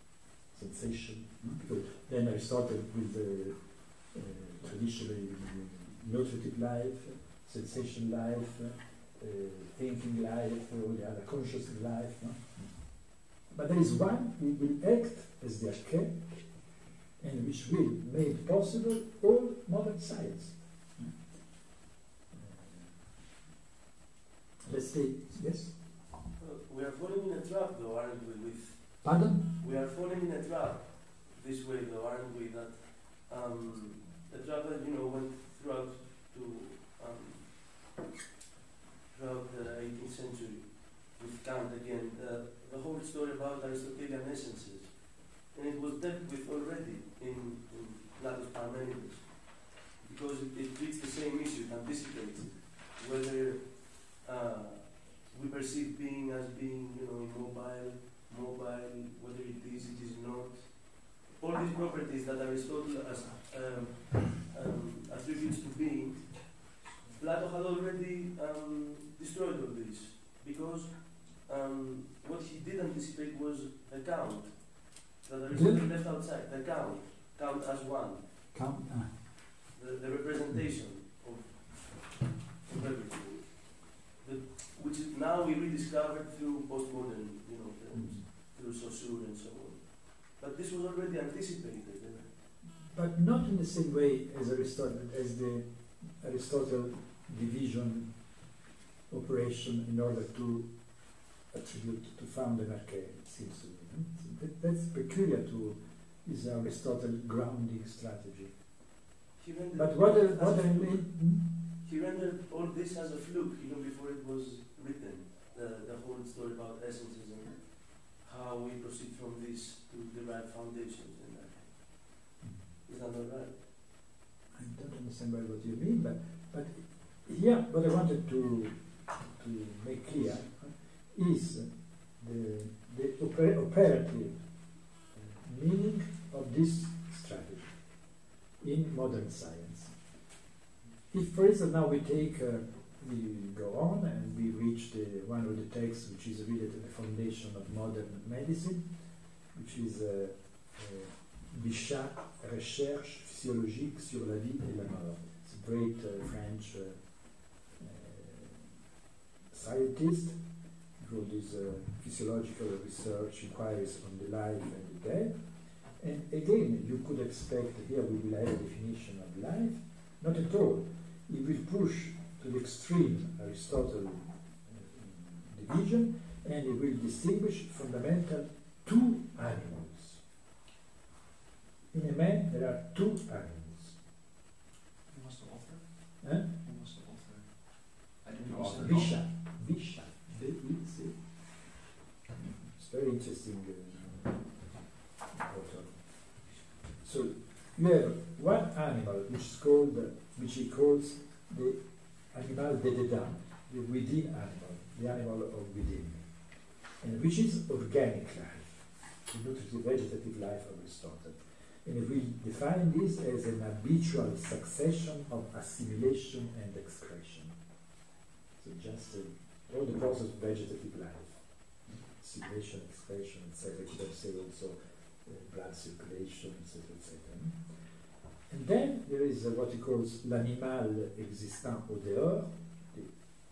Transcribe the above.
sensation. Then I started with the uh, traditionally nutritive life, sensation life, uh, thinking life, all the other conscious life. No? But there is one which will act as the arche and which will make possible all modern science. Let's say, yes? Uh, we are falling in a trap, though, aren't we? With Pardon? we are falling in a trap this way, though, aren't we? That um, a trap that you know went throughout to um, throughout the 18th century with Kant again. Uh, the whole story about Aristotelian essences, and it was dealt with already in, in Plato's Parmenides because it, it treats the same issue, it anticipates it, whether uh, we perceive being as being, you know, immobile, mobile, whether it is, it is not. All these properties that Aristotle as, um, um, attributes to being, Plato had already um, destroyed all this because um, what he did anticipate was the count that Aristotle left outside, the count, count as one, Count. ah. the, the representation of, of everything, the, which is now we rediscovered through postmodern, you know, films, through Saussure and so on. But this was already anticipated. But not in the same way as Aristotle, as the Aristotle division operation in order to attribute to found an arche, it seems to me. So that, that's peculiar to his Aristotle grounding strategy. But what, as what a I mean, hmm? He rendered all this as a fluke you know, before it was written. The, the whole story about essences and how we proceed from this to derive foundations in that. Is that not right? I don't understand well what you mean, but, but here what I wanted to, to make clear is the, the oper- operative uh, meaning of this strategy in modern science. If, for instance, now we take, uh, we go on and we reach the one of the texts which is really the foundation of modern medicine, which is uh, uh, Bichat, Recherche physiologique sur la vie et la mort. It's a great uh, French uh, scientist who uh, physiological research inquiries on the life and the death. And again, you could expect here we will have a definition of life. Not at all. He will push to the extreme Aristotle division and he will distinguish fundamental two animals. In a man, there are two animals. Who was the author? Huh? Who was the author? I didn't Author. understand. Visha. Visha. V-I-C. It's very interesting. Uh, author. So you have one animal which is called, which he calls the animal de dedans, the within animal, the animal of within, and which is organic life, nutritive vegetative life of Aristotle. And if we define this as an habitual succession of assimilation and excretion. So just uh, all the process of vegetative life, assimilation, excretion, etc. You could say also uh, blood circulation, etc., etc. And then there is uh, what he calls l'animal existant au dehors, the